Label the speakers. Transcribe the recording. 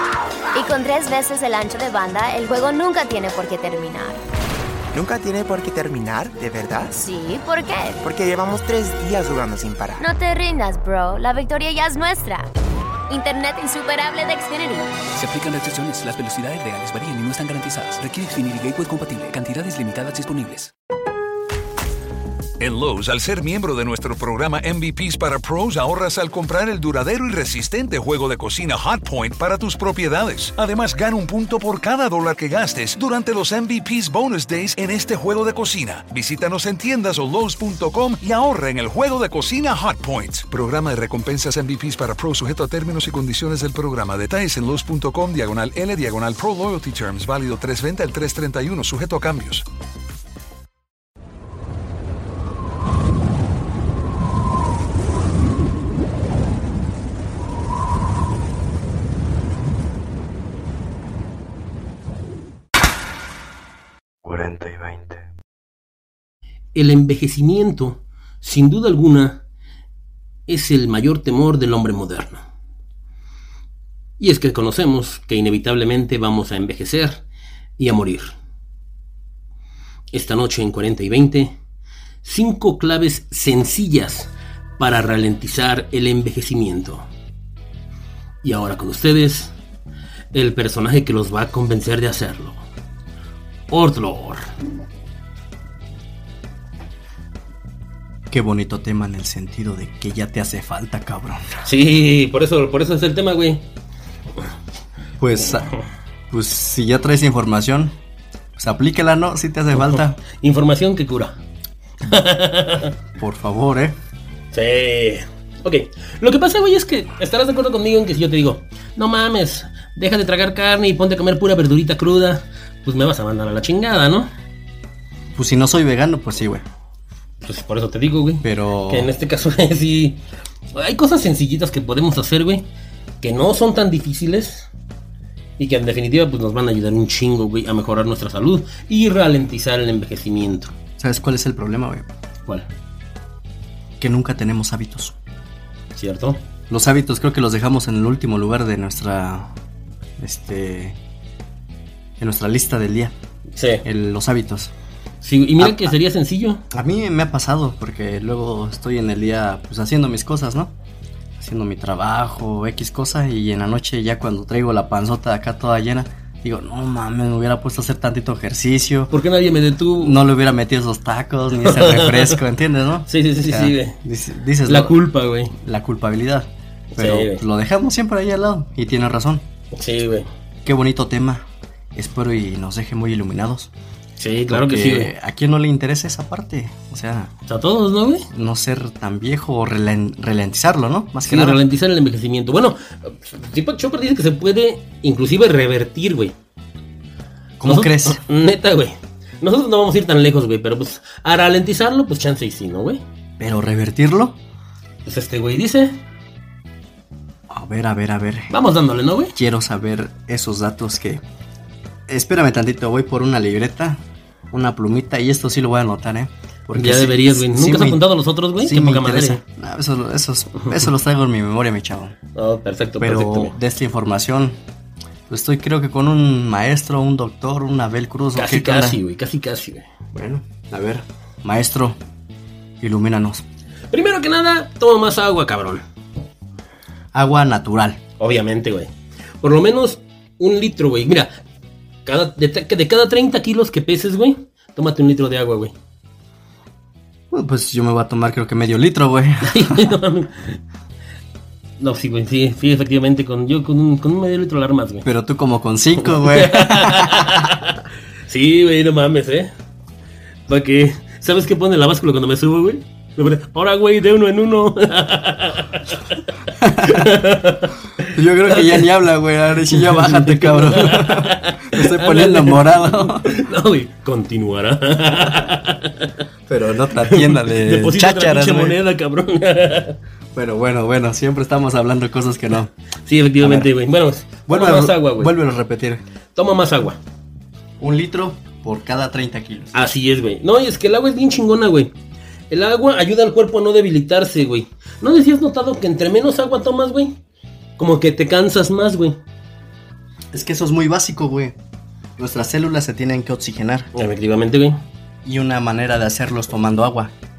Speaker 1: Y con tres veces el ancho de banda, el juego nunca tiene por qué terminar.
Speaker 2: Nunca tiene por qué terminar, ¿de verdad?
Speaker 1: Sí, ¿por qué?
Speaker 2: Porque llevamos tres días jugando sin parar.
Speaker 1: No te rindas, bro. La victoria ya es nuestra. Internet insuperable de Xfinity.
Speaker 3: Se aplican restricciones. Las velocidades reales varían y no están garantizadas. Requiere Xfinity Gateway compatible. Cantidades limitadas disponibles.
Speaker 4: En Lowe's, al ser miembro de nuestro programa MVPs para Pros, ahorras al comprar el duradero y resistente juego de cocina Hot Point para tus propiedades. Además, gana un punto por cada dólar que gastes durante los MVPs Bonus Days en este juego de cocina. Visítanos en tiendas o Lowe's.com y ahorra en el juego de cocina Hot Point. Programa de recompensas MVPs para Pros sujeto a términos y condiciones del programa. Detalles en Lowe's.com, diagonal L, diagonal Pro Loyalty Terms, válido 320 al 331, sujeto a cambios.
Speaker 5: El envejecimiento, sin duda alguna, es el mayor temor del hombre moderno. Y es que conocemos que inevitablemente vamos a envejecer y a morir. Esta noche en 40 y 20, cinco claves sencillas para ralentizar el envejecimiento. Y ahora con ustedes, el personaje que los va a convencer de hacerlo. Ordlor.
Speaker 6: Qué bonito tema en el sentido de que ya te hace falta, cabrón.
Speaker 5: Sí, por eso, por eso es el tema, güey.
Speaker 6: Pues, a- pues si ya traes información, pues aplícala, ¿no? Si te hace falta.
Speaker 5: Información que cura.
Speaker 6: Por favor, ¿eh?
Speaker 5: Sí. Ok, lo que pasa, güey, es que estarás de acuerdo conmigo en que si yo te digo, no mames, deja de tragar carne y ponte a comer pura verdurita cruda, pues me vas a mandar a la chingada, ¿no?
Speaker 6: Pues si no soy vegano, pues sí, güey.
Speaker 5: Pues por eso te digo, güey.
Speaker 6: Pero...
Speaker 5: Que en este caso, güey, sí. Hay cosas sencillitas que podemos hacer, güey, que no son tan difíciles y que en definitiva, pues nos van a ayudar un chingo, güey, a mejorar nuestra salud y ralentizar el envejecimiento.
Speaker 6: ¿Sabes cuál es el problema, güey?
Speaker 5: ¿Cuál?
Speaker 6: Que nunca tenemos hábitos.
Speaker 5: ¿Cierto?
Speaker 6: Los hábitos creo que los dejamos en el último lugar de nuestra... Este... En nuestra lista del día.
Speaker 5: Sí.
Speaker 6: El- los hábitos.
Speaker 5: sí y mira
Speaker 6: Ah,
Speaker 5: que sería sencillo.
Speaker 6: A mí me ha pasado porque luego estoy en el día pues haciendo mis cosas, ¿no? Haciendo mi trabajo, X cosa y en la noche ya cuando traigo la panzota acá toda llena, digo, no mames, me hubiera puesto a hacer tantito ejercicio.
Speaker 5: ¿Por qué nadie me detuvo?
Speaker 6: No le hubiera metido esos tacos ni ese refresco, ¿entiendes, no?
Speaker 5: Sí, sí, sí, sí,
Speaker 6: O sea,
Speaker 5: sí, güey.
Speaker 6: dice- dices
Speaker 5: La
Speaker 6: ¿no?
Speaker 5: culpa, güey.
Speaker 6: la culpabilidad. Pero
Speaker 5: Sí, güey.
Speaker 6: lo dejamos siempre ahí al lado y tienes razón.
Speaker 5: Sí, güey.
Speaker 6: Qué bonito tema. Espero y nos deje muy iluminados.
Speaker 5: Sí, claro que
Speaker 6: Porque
Speaker 5: sí, güey.
Speaker 6: ¿A quién no le interesa esa parte? O sea,
Speaker 5: O sea, todos, ¿no, güey?
Speaker 6: no ser tan viejo o relen- ralentizarlo, ¿no? Más que
Speaker 5: Sí,
Speaker 6: nada.
Speaker 5: ralentizar el envejecimiento. Bueno, tipo Chopper dice que se puede inclusive revertir, güey.
Speaker 6: ¿Cómo
Speaker 5: Nosot-
Speaker 6: crees?
Speaker 5: Neta, güey. Nosotros no vamos a ir tan lejos, güey, pero pues a ralentizarlo, pues chance y sí, ¿no, güey?
Speaker 6: Pero revertirlo.
Speaker 5: Pues este güey dice,
Speaker 6: A ver, a ver, a ver.
Speaker 5: vamos dándole, ¿no, güey?
Speaker 6: Quiero saber esos datos que. Espérame tantito, voy por una libreta, una plumita y esto sí lo voy a anotar, ¿eh?
Speaker 5: ya
Speaker 6: sí-
Speaker 5: deberías, güey.
Speaker 6: sí
Speaker 5: ¿Nunca has
Speaker 6: me-
Speaker 5: apuntado a los otros, güey?
Speaker 6: sí
Speaker 5: Qué
Speaker 6: me
Speaker 5: poca madre.
Speaker 6: interesa. No, eso, lo- eso, es- eso los traigo en mi memoria, mi chavo.
Speaker 5: Oh, perfecto, perfecto,
Speaker 6: Pero
Speaker 5: güey.
Speaker 6: de esta información, pues estoy creo que con un maestro, un doctor, un Abel Cruz. ¿o
Speaker 5: Casi,
Speaker 6: qué onda?
Speaker 5: casi, güey, casi, casi, güey.
Speaker 6: Bueno, a ver, maestro, ilumínanos.
Speaker 5: Primero que nada, toma más agua, cabrón.
Speaker 6: Agua natural.
Speaker 5: Obviamente, güey. Por lo menos un litro, güey. Mira, cada, de, de cada 30 kilos que peses, güey, tómate un litro de agua, güey.
Speaker 6: Bueno, pues yo me voy a tomar creo que medio litro, güey.
Speaker 5: No, mami. no, sí, güey, sí, sí, efectivamente, con, yo con un, con un medio litro de alarmas, güey.
Speaker 6: Pero tú como con cinco, güey.
Speaker 5: Sí, güey, no mames, ¿eh? ¿Para qué? ¿Sabes qué pone la báscula cuando me subo, güey? Me pone, Ahora, güey, de uno en uno.
Speaker 6: Yo creo que ya ni habla, güey. Ahora sí, ya bájate, cabrón. Me estoy poniendo morado.
Speaker 5: no, güey, continuará.
Speaker 6: Pero en otra tienda de
Speaker 5: Deposita otra
Speaker 6: chácharas,
Speaker 5: pinche
Speaker 6: güey.
Speaker 5: moneda, cabrón.
Speaker 6: Pero bueno, bueno, siempre estamos hablando cosas que no.
Speaker 5: sí, efectivamente, güey. Bueno,
Speaker 6: Vuelve
Speaker 5: toma
Speaker 6: a,
Speaker 5: más agua, güey.
Speaker 6: vuélvelo a repetir.
Speaker 5: Toma más agua.
Speaker 6: Un litro por cada 30 kilos.
Speaker 5: Así es, güey. No, y es que el agua es bien chingona, güey. El agua ayuda al cuerpo a no debilitarse, güey. ¿No decías has notado que entre menos agua tomas, güey? Como que te cansas más, güey.
Speaker 6: Es que eso es muy básico, güey. Nuestras células se tienen que oxigenar.
Speaker 5: Efectivamente, güey.
Speaker 6: Y una manera de hacerlo es tomando agua